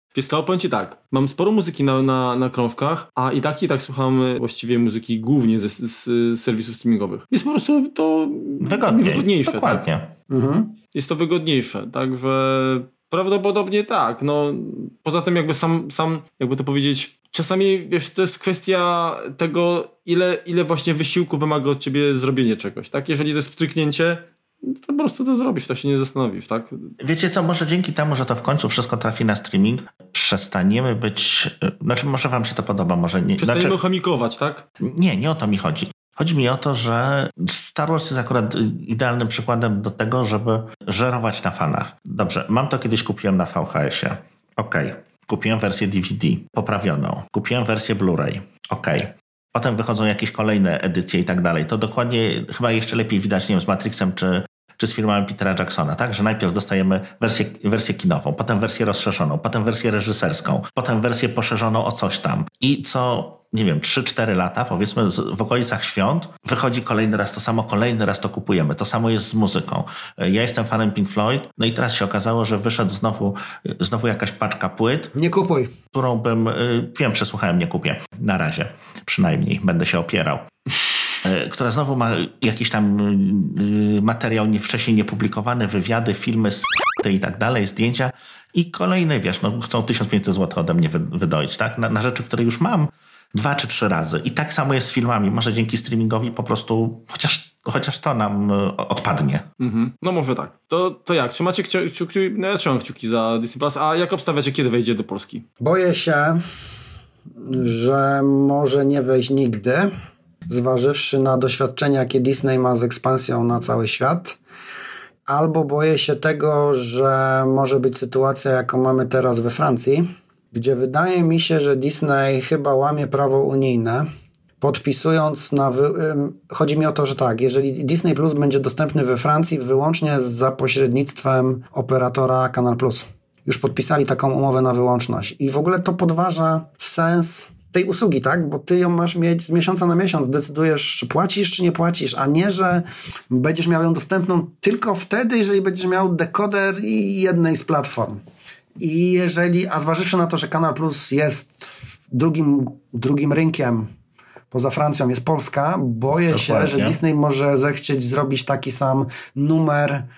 Wiesz co, powiem Ci tak, mam sporo muzyki na, na, na krążkach, a i tak i tak słucham właściwie muzyki głównie z, z serwisów streamingowych. Jest po prostu to wygodniejsze. Tak? Dokładnie. Tak? Mhm. Jest to wygodniejsze, także prawdopodobnie tak. No, poza tym jakby sam, sam, jakby to powiedzieć, czasami wiesz, to jest kwestia tego, ile, ile właśnie wysiłku wymaga od Ciebie zrobienie czegoś, tak? Jeżeli to jest wstrzyknięcie, to po prostu to zrobisz, tak się nie zastanowisz, tak? Wiecie co, może dzięki temu, że to w końcu wszystko trafi na streaming, przestaniemy być, znaczy może wam się to podoba, może nie. Przestaniemy znaczy, chomikować, tak? Nie, nie o to mi chodzi. Chodzi mi o to, że Star Wars jest akurat idealnym przykładem do tego, żeby żerować na fanach. Dobrze, mam to kiedyś kupiłem na VHS-ie. Okej. Okay. Kupiłem wersję DVD, poprawioną. Kupiłem wersję Blu-ray. Okej. Okay. Potem wychodzą jakieś kolejne edycje i tak dalej. To dokładnie chyba jeszcze lepiej widać, nie wiem, z Matrixem czy czy z filmami Petera Jacksona, tak? Że najpierw dostajemy wersję, wersję kinową, potem wersję rozszerzoną, potem wersję reżyserską, potem wersję poszerzoną o coś tam. I co nie wiem, 3-4 lata, powiedzmy w okolicach świąt, wychodzi kolejny raz to samo, kolejny raz to kupujemy. To samo jest z muzyką. Ja jestem fanem Pink Floyd, no i teraz się okazało, że wyszedł znowu, znowu jakaś paczka płyt. Nie kupuj. Którą bym, y, wiem, przesłuchałem, nie kupię. Na razie. Przynajmniej będę się opierał która znowu ma jakiś tam y, materiał nie, wcześniej niepublikowany, wywiady, filmy i tak dalej, zdjęcia i kolejne, wiesz, no, chcą 1500 zł ode mnie wydoić, tak? Na, na rzeczy, które już mam, dwa czy trzy razy. I tak samo jest z filmami. Może dzięki streamingowi po prostu chociaż, chociaż to nam e, odpadnie. Mhm. No może tak. To, to jak? Trzymacie kciuki, kciuki, no ja trzymam kciuki za Disney Plus, a jak obstawiacie, kiedy wejdzie do Polski? Boję się, że może nie wejść nigdy, zważywszy na doświadczenia, jakie Disney ma z ekspansją na cały świat. Albo boję się tego, że może być sytuacja, jaką mamy teraz we Francji, gdzie wydaje mi się, że Disney chyba łamie prawo unijne, podpisując na. Wy... Chodzi mi o to, że tak, jeżeli Disney Plus będzie dostępny we Francji wyłącznie za pośrednictwem operatora Canal Plus. Już podpisali taką umowę na wyłączność. I w ogóle to podważa sens tej usługi, tak? Bo ty ją masz mieć z miesiąca na miesiąc, decydujesz, czy płacisz, czy nie płacisz, a nie, że będziesz miał ją dostępną tylko wtedy, jeżeli będziesz miał dekoder jednej z platform. I jeżeli, a zważywszy na to, że Kanal Plus jest drugim, drugim rynkiem poza Francją jest Polska, boję Dokładnie. się, że Disney może zechcieć zrobić taki sam numer.